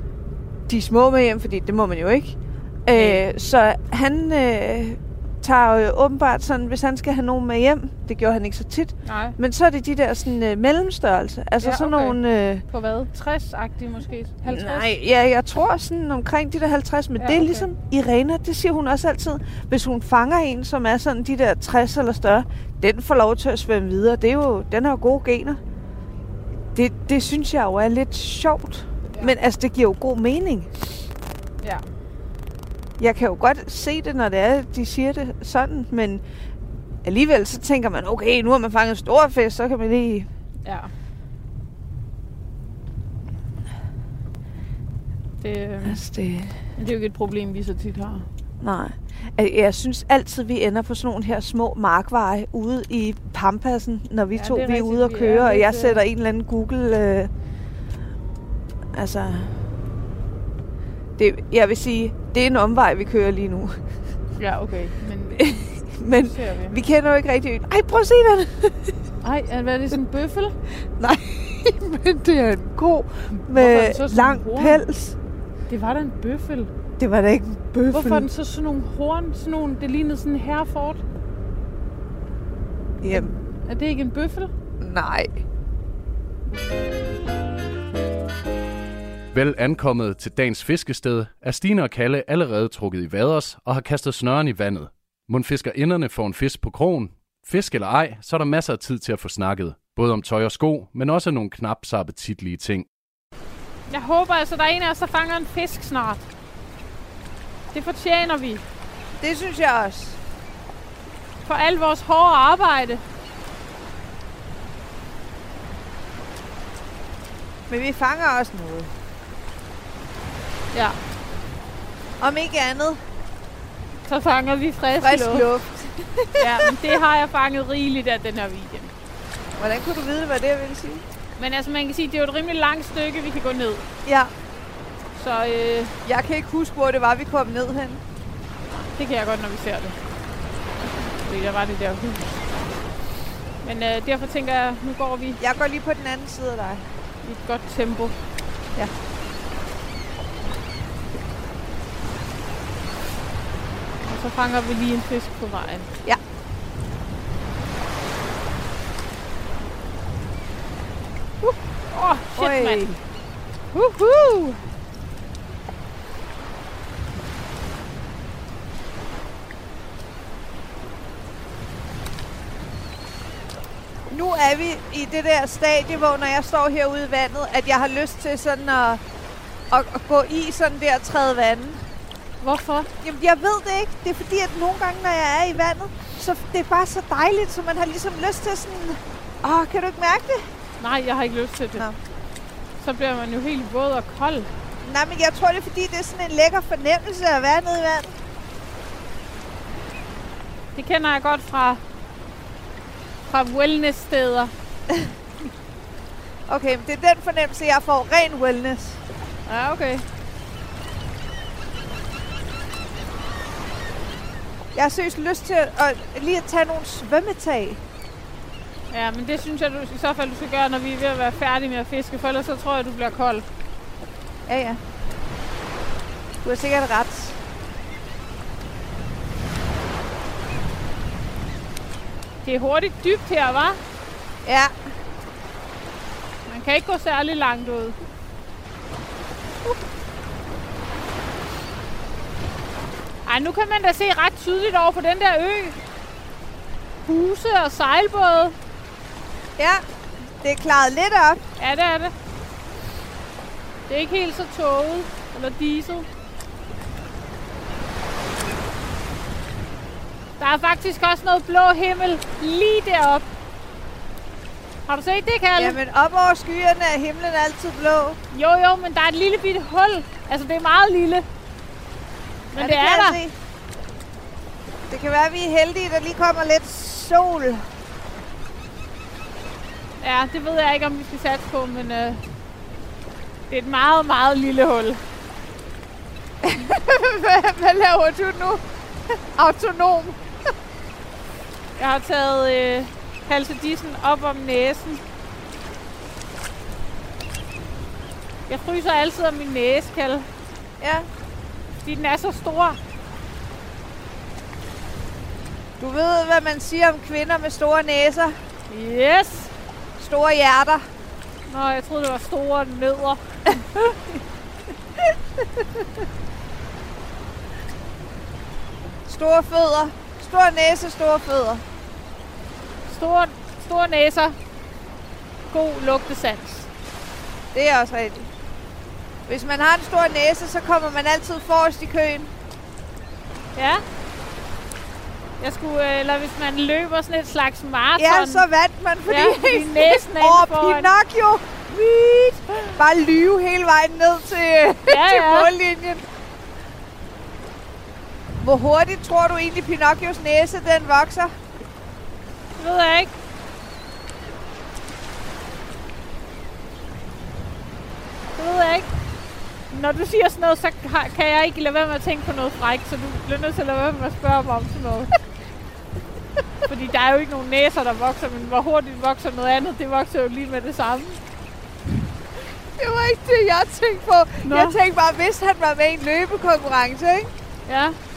de små med hjem, fordi det må man jo ikke. Nej. Øh, så han øh, tager jo åbenbart sådan, hvis han skal have nogen med hjem, det gjorde han ikke så tit, Nej. men så er det de der sådan øh, mellemstørrelse. Altså Ja, sådan okay. nogle... Øh, På hvad? 60-agtig måske? 50? Nej, ja, jeg tror sådan omkring de der 50, men Ja, ja, det er okay. ligesom Irena, det siger hun også altid. Hvis hun fanger en, som er sådan de der 60 eller større, den får lov til at svømme videre. Det er jo, den har jo gode gener. Det, det synes jeg jo er lidt sjovt. Ja. Ja. Men altså, det giver jo god mening. Ja. jeg kan jo godt se det, når det er, de siger det sådan, men alligevel så tænker man, okay, nu har man fanget stor fisk, så kan man lige... Ja. Det, øh, Altså, det... det er jo ikke et problem, vi så tit har. Nej. Øh, Jeg synes altid, vi ender på sådan nogle her små markveje ude i Pampassen, når vi Ja, ja, to det vi er er rigtigt, ude og vi er køre, og lidt, jeg øh, sætter en eller anden Google... Øh, altså... Det, jeg vil sige, det er en omvej, vi kører lige nu. Ja, okay. Men Men nu ser vi. vi kender jo ikke rigtig øen. Ej, prøv at se den! Ej, er- hvad er det sådan en bøffel? Nej, men det er en god Hvorfor er med den så sådan lang brun? pels. Det var da en bøffel. Det var da ikke en bøffel. Hvorfor er den så sådan nogle horn? Sådan nogle, det lignede sådan en herford. Jamen, Er det ikke en bøffel? nej. Vel ankommet til dagens fiskested, er Stine og Kalle allerede trukket i vaders og har kastet snøren i vandet. Mund fiskerinderne får en fisk på krogen. Fisk eller ej, så er der masser af tid til at få snakket. Både om tøj og sko, men også nogle knap så appetitlige ting. Jeg håber altså, der er en af os, der fanger en fisk snart. Det fortjener vi. Det synes jeg også. For al vores hårde arbejde. Men vi fanger også noget. Ja, Om ikke andet, så fanger vi frisk, frisk luft. luft. Ja, men det har jeg fanget rigeligt af den her weekend. Hvordan kunne du vide, hvad det ville sige? Men altså, man kan sige, det er jo et rimelig langt stykke, vi kan gå ned. Ja, Så øh, jeg kan ikke huske, hvor det var, vi kom ned hen. det kan jeg godt, når vi ser det. Fordi der var det der hus. Men øh, derfor tænker jeg, nu går vi Jeg går lige på den anden side af dig. i et godt tempo. Ja. Og så fanger vi lige en fisk på vejen. Ja. Åh, uh, oh, shit, mand. Uhuh. Nu er vi i det der stadie, hvor når jeg står herude i vandet, at jeg har lyst til sådan at, at, at gå i sådan der og træde vandet. Hvorfor? Jamen, jeg ved det ikke. Det er fordi, at nogle gange, når jeg er i vandet, så f- det er bare så dejligt, så man har ligesom lyst til sådan... Åh, kan du ikke mærke det? Nej, jeg har ikke lyst til det. Nå. Så bliver man jo helt våd og kold. Nej, men jeg tror, det er fordi, det er sådan en lækker fornemmelse at være nede i vandet. Det kender jeg godt fra, fra wellness-steder. Okay, men det er den fornemmelse, jeg får. Ren wellness. Ja, okay. Jeg har seriøst lyst til at, at lige at tage nogle svømmetag. Ja, men det synes jeg du, i så fald, du skal gøre, når vi er ved at være færdige med at fiske, for ellers så tror jeg, du bliver kold. Ja, ja. Du har sikkert ret. Det er hurtigt dybt her, var. Ja, Man kan ikke gå særlig langt ud. Uh. Ej, nu kan man da se ret tydeligt over på den der ø. Huse og sejlbåde. ja. Det er klaret lidt op. Ja, det er det. Det er ikke helt så tåget eller diesel. Der er faktisk også noget blå himmel lige deroppe. Har du set det, Kalle? Jamen, op over skyerne er himlen altid blå. Jo, jo, men der er et lille bitte hul. Altså, det er meget lille. Men Ja, det, det kan er jeg der. se. Det kan være, at vi er heldige, der lige kommer lidt sol. Ja, det ved jeg ikke, om vi skal satse på, men øh, det er et meget, meget lille hul. Hvad laver du nu? Autonom. Jeg har taget øh, halsedissen op om næsen. Jeg fryser altid om min næse, Kalle, Ja. fordi den er så stor. Du ved, hvad man siger om kvinder med store næser, Yes! store hjerter. Nå, jeg troede, det var store nødder. Store fødder. Stor næse, store fødder. Store, store næser. God lugtesans. Det er også rigtigt. Hvis man har en stor næse, så kommer man altid forrest i køen. Ja. Jeg skulle, øh, eller hvis man løber sådan et slags maraton. Ja, så vandt man, fordi Ja, fordi næsen er inde Og foran. Pinocchio, mit, bare lyve hele vejen ned til, Ja, til ja. mållinjen. Hvor hurtigt tror du egentlig, Pinocchios næse den vokser? Det ved jeg ikke. Det ved jeg ikke. Når du siger sådan noget, så har- kan jeg ikke lade være med at tænke på noget frækt, så du bliver nødt til at lade være med at spørge mig om sådan noget. Fordi der er jo ikke nogen næser, der vokser, men hvor hurtigt vokser noget andet, det vokser jo lige med det samme. Det var ikke det, jeg tænkte på. Nå. Nå. Jeg tænkte bare, hvis han var med i en løbekonkurrence, ikke? Ja,